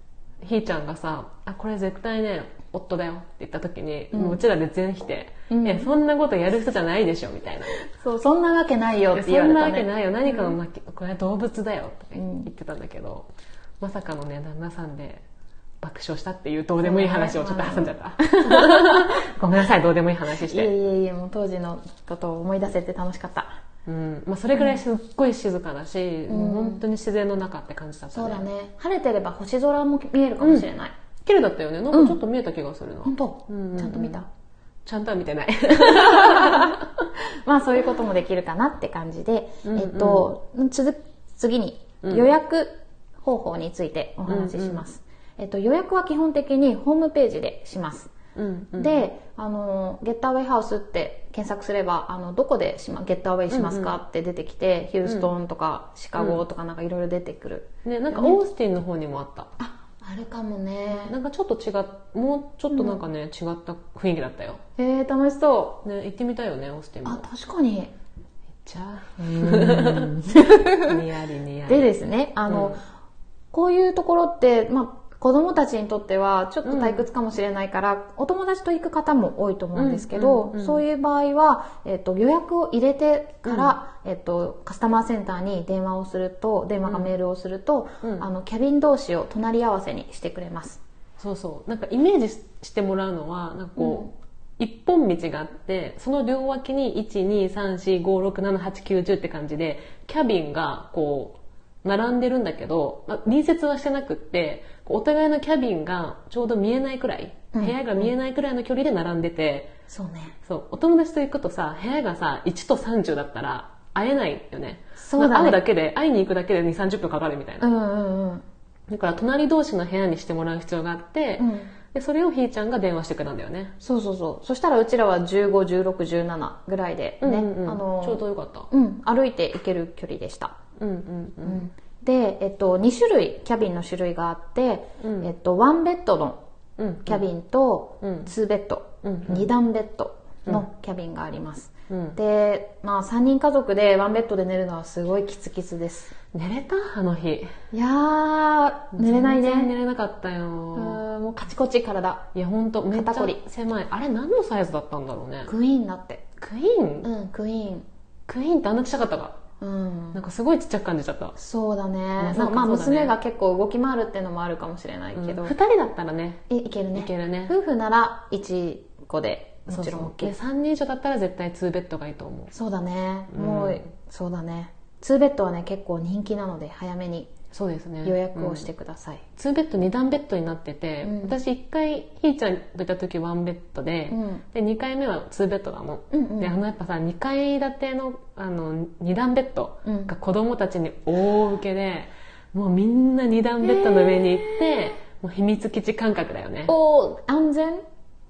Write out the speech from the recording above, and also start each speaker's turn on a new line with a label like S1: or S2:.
S1: ひーちゃんがさ、あ、これ絶対ね、夫だよって言った時に、もううちらで全否定。
S2: うん
S1: え、そんなことやる人じゃないでしょみたいな。
S2: そうそんなわけないよっ
S1: いや
S2: て言わ
S1: そ
S2: れ
S1: ん
S2: た
S1: な
S2: ね
S1: わけないよ。何かの巻き、これは動物だよって
S2: うん
S1: 言ってたんだけど、まさかのね、旦那さんで爆笑したっていうどうでもいい話をちょっと挟んじゃった。 ごめんなさい、どうでもいい話し
S2: い
S1: て。
S2: えいえいえもう当時のことを思い出せて楽しかった
S1: うんまあ、それぐらいすっごい静かだし、もう本当に自然の中って感じだったね
S2: そうだね晴れてれば星空も見えるかもしれない、
S1: 綺麗だったよねなんかちょっと見えた気がするな、
S2: 本当、
S1: うんうん
S2: ちゃんと見た
S1: ちゃんとは見て ない
S2: まあそういうこともできるかなって感じで、
S1: うんうん
S2: えっと続次に
S1: うん
S2: 予約方法についてお話しします、えっと、予約は基本的にホームページでします、
S1: うん、うん、
S2: であのゲッターウェイハウスって検索すればあのどこでしまゲッターウェイしますかって出てきて、ヒューストンとかシカゴとかなんかいろいろ出てくる、
S1: ねなんかオースティンの方にもあった
S2: ああるかもね
S1: なんかちょっと違っもうちょっとなんかね、違った雰囲気だったよ
S2: えー、楽しそう
S1: ね行ってみたいよねオースティンも
S2: あ確かに
S1: じゃあにやりにやり
S2: でですねあの、
S1: うん
S2: こういうところって、まあ、子供たちにとってはちょっと退屈かもしれないから、お友達と行く方も多いと思うんですけ
S1: うん
S2: ど、
S1: うんうん
S2: そういう場合は、えっと予約を入れてから、えっとカスタマーセンターに電話をすると電話かメールをすると、
S1: うん
S2: あのキャビン同士を隣り合わせにしてくれます。
S1: そうそうなんかイメージしてもらうのはなんかこう、一本道があってその両脇に12345678910って感じでキャビンがこう並んでるんだけど、まあ、隣接はしてなくってこうお互いのキャビンがちょうど見えないくらい
S2: うん
S1: 部屋が見えないくらいの距離で並んでて、
S2: そうね
S1: そうお友達と行くとさ部屋がさ1と30だったら会えないよね
S2: そうだね
S1: まあ会うだけで会いに行くだけで2 3 0分かかるみたいな、
S2: うんうんうん
S1: だから隣同士の部屋にしてもらう必要があって、
S2: うん
S1: でそれをひーちゃんが電話してくれたんだよね
S2: そうそうそうそしたらうちらは151617ぐらいでね、
S1: うんうんうん
S2: あの
S1: ちょうどよかった
S2: うん、歩いて行ける距離でした
S1: うんうんうん
S2: で、えっと、2種類キャビンの種類があって、
S1: うん
S2: えっと、1ベッドの
S1: うん
S2: キャビンと
S1: うん
S2: 2ベッド、
S1: うんうん
S2: 2段ベッドのキャビンがあります、
S1: うん
S2: で、まあ、3人家族で1ベッドで寝るのはすごいキツキツです
S1: 寝れたあの日
S2: いやー寝れない
S1: 全然寝
S2: ね
S1: れなかった
S2: う
S1: よ
S2: ーんもうカチコチ体
S1: いやほんとめっちゃ
S2: 肩こり
S1: 狭いあれ何のサイズだったんだろうね
S2: クイーンだって
S1: クイーン
S2: うんクイーン
S1: クイーンってあんなちっちゃかったか
S2: うん
S1: なんかすごいちっちゃく感じちゃった
S2: そうだね
S1: ん
S2: まあまあ
S1: そうだね
S2: 娘が結構動き回るってのもあるかもしれない
S1: うん
S2: け
S1: 二
S2: ど、
S1: 人だったらね
S2: えいけるね
S1: いけるね
S2: 夫婦なら1個でもちろん OK
S1: そうそうで3人以上だったら絶対2ベッドがいいと思う
S2: そうだね、
S1: うん
S2: もうそうだね2ベッドはね結構人気なので早めに
S1: そうですね
S2: 予約をしてください、
S1: 2ベッド2段ベッドになってて、
S2: うん
S1: 私1回ひーちゃんといた時1ベッドで,、
S2: うん
S1: で2回目は2ベッドだもん、
S2: うんうん
S1: であのやっぱさ2階建てのあの2段ベッド
S2: うん
S1: が子供たちに大受けで、もうみんな2段ベッドの上に行って、もう秘密基地感覚だよね
S2: おー安全